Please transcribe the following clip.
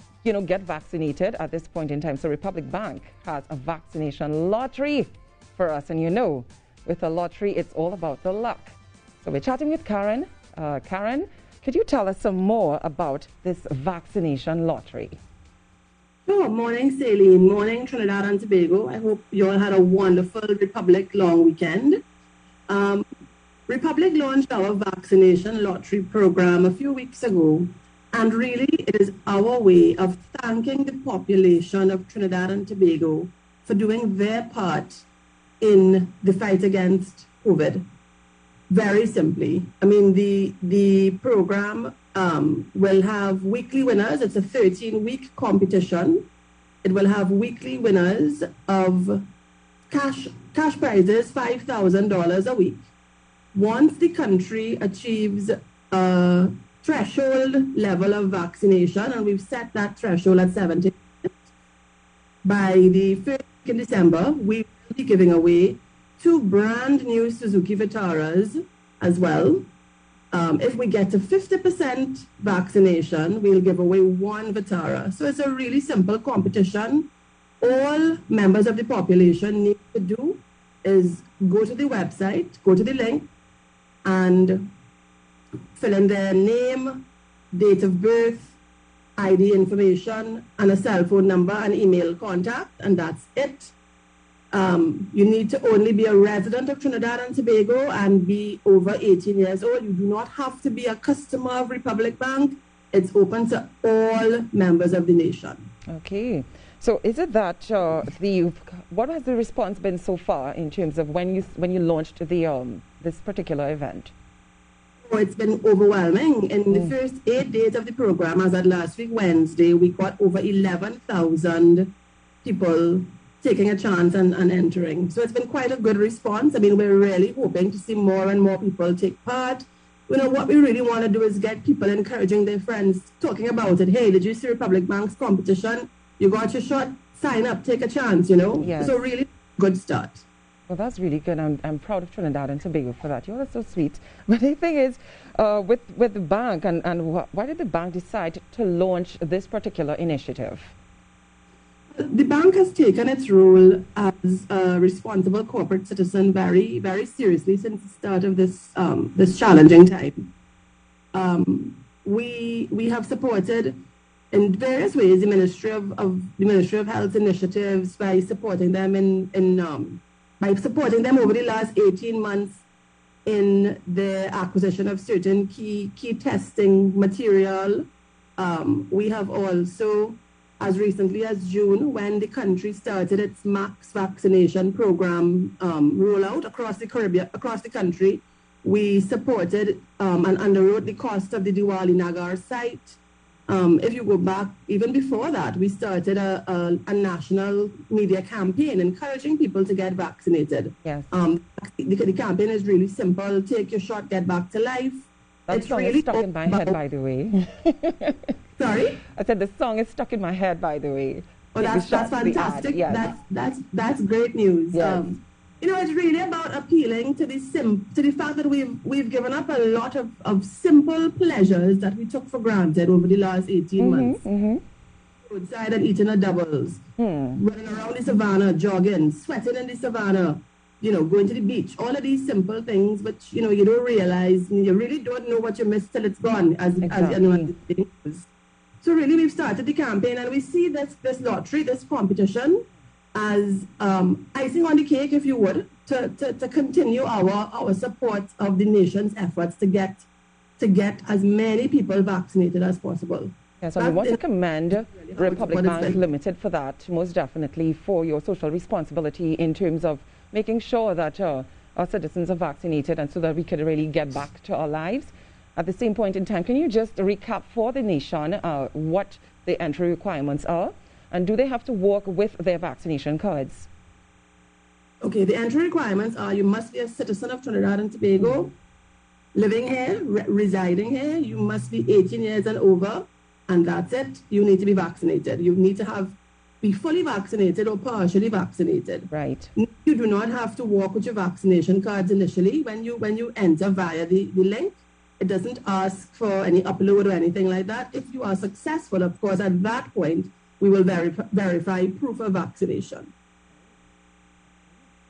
you know, get vaccinated at this point in time. So Republic Bank has a vaccination lottery for us. And you know, with a lottery, it's all about the luck. So we're chatting with Karen. Uh, Karen, could you tell us some more about this vaccination lottery? Sure. Morning, Salene. Morning, Trinidad and Tobago. I hope you all had a wonderful Republic long weekend. Um, Republic launched our vaccination lottery program a few weeks ago and really, it is our way of thanking the population of Trinidad and Tobago for doing their part in the fight against COVID. Very simply, I mean, the, the program um, will have weekly winners. It's a 13 week competition. It will have weekly winners of cash, cash prizes, $5,000 a week. Once the country achieves uh, threshold level of vaccination, and we've set that threshold at 70. By the 1st in December, we will be giving away two brand new Suzuki Vitaras as well. Um, if we get to 50% vaccination, we'll give away one Vitara. So it's a really simple competition. All members of the population need to do is go to the website, go to the link, and fill in their name, date of birth, ID information, and a cell phone number and email contact, and that's it. Um, you need to only be a resident of Trinidad and Tobago and be over 18 years old. You do not have to be a customer of Republic Bank. It's open to all members of the nation. Okay. So is it that uh, the what has the response been so far in terms of when you when you launched the um, this particular event? Oh, it's been overwhelming. In the mm. first eight days of the program, as at last week Wednesday, we got over 11,000 people taking a chance and, and entering. So it's been quite a good response. I mean, we're really hoping to see more and more people take part. You know, what we really want to do is get people encouraging their friends, talking about it. Hey, did you see Republic Bank's competition? You got your shot, sign up, take a chance, you know? Yes. So really good start. Well, that's really good. I'm, I'm proud of Trinidad and Tobago for that. You're so sweet. But the thing is, uh, with, with the bank, and, and wh why did the bank decide to launch this particular initiative? The bank has taken its role as a responsible corporate citizen very, very seriously since the start of this, um, this challenging time. Um, we, we have supported in various ways the Ministry of, of the Ministry of Health initiatives by supporting them in, in um, by supporting them over the last 18 months in the acquisition of certain key, key testing material. Um, we have also, as recently as June, when the country started its max vaccination program um, rollout across the Caribbean, across the country, we supported um, and underwrote the cost of the Diwali Nagar site um, if you go back even before that, we started a, a, a, national media campaign encouraging people to get vaccinated. Yes. Um, the, the, campaign is really simple: take your shot, get back to life. That it's song really is stuck in my head, by the way. Sorry. I said the song is stuck in my head, by the way. Oh, that's, that's fantastic. Yes. That's that's that's great news. Yes. Um, you know, it's really about appealing to the sim to the fact that we've we've given up a lot of, of simple pleasures that we took for granted over the last 18 mm-hmm, months. Mm-hmm. Outside and eating a doubles, hmm. running around the savannah, jogging, sweating in the savannah, you know, going to the beach, all of these simple things, but you know, you don't realize, you really don't know what you missed till it's gone, as exactly. as anyone knows. So really, we've started the campaign, and we see this this lottery, this competition as um, icing on the cake, if you would, to, to, to continue our, our support of the nation's efforts to get to get as many people vaccinated as possible. Yes, so we want to commend really Republic Bank Limited for that, most definitely for your social responsibility in terms of making sure that uh, our citizens are vaccinated and so that we could really get back to our lives. At the same point in time, can you just recap for the nation uh, what the entry requirements are? And do they have to walk with their vaccination cards? Okay, the entry requirements are you must be a citizen of Trinidad and Tobago, living here, re- residing here, you must be 18 years and over, and that's it. You need to be vaccinated. You need to have be fully vaccinated or partially vaccinated. Right. You do not have to walk with your vaccination cards initially when you when you enter via the, the link. It doesn't ask for any upload or anything like that. If you are successful, of course, at that point, we will verif- verify proof of vaccination.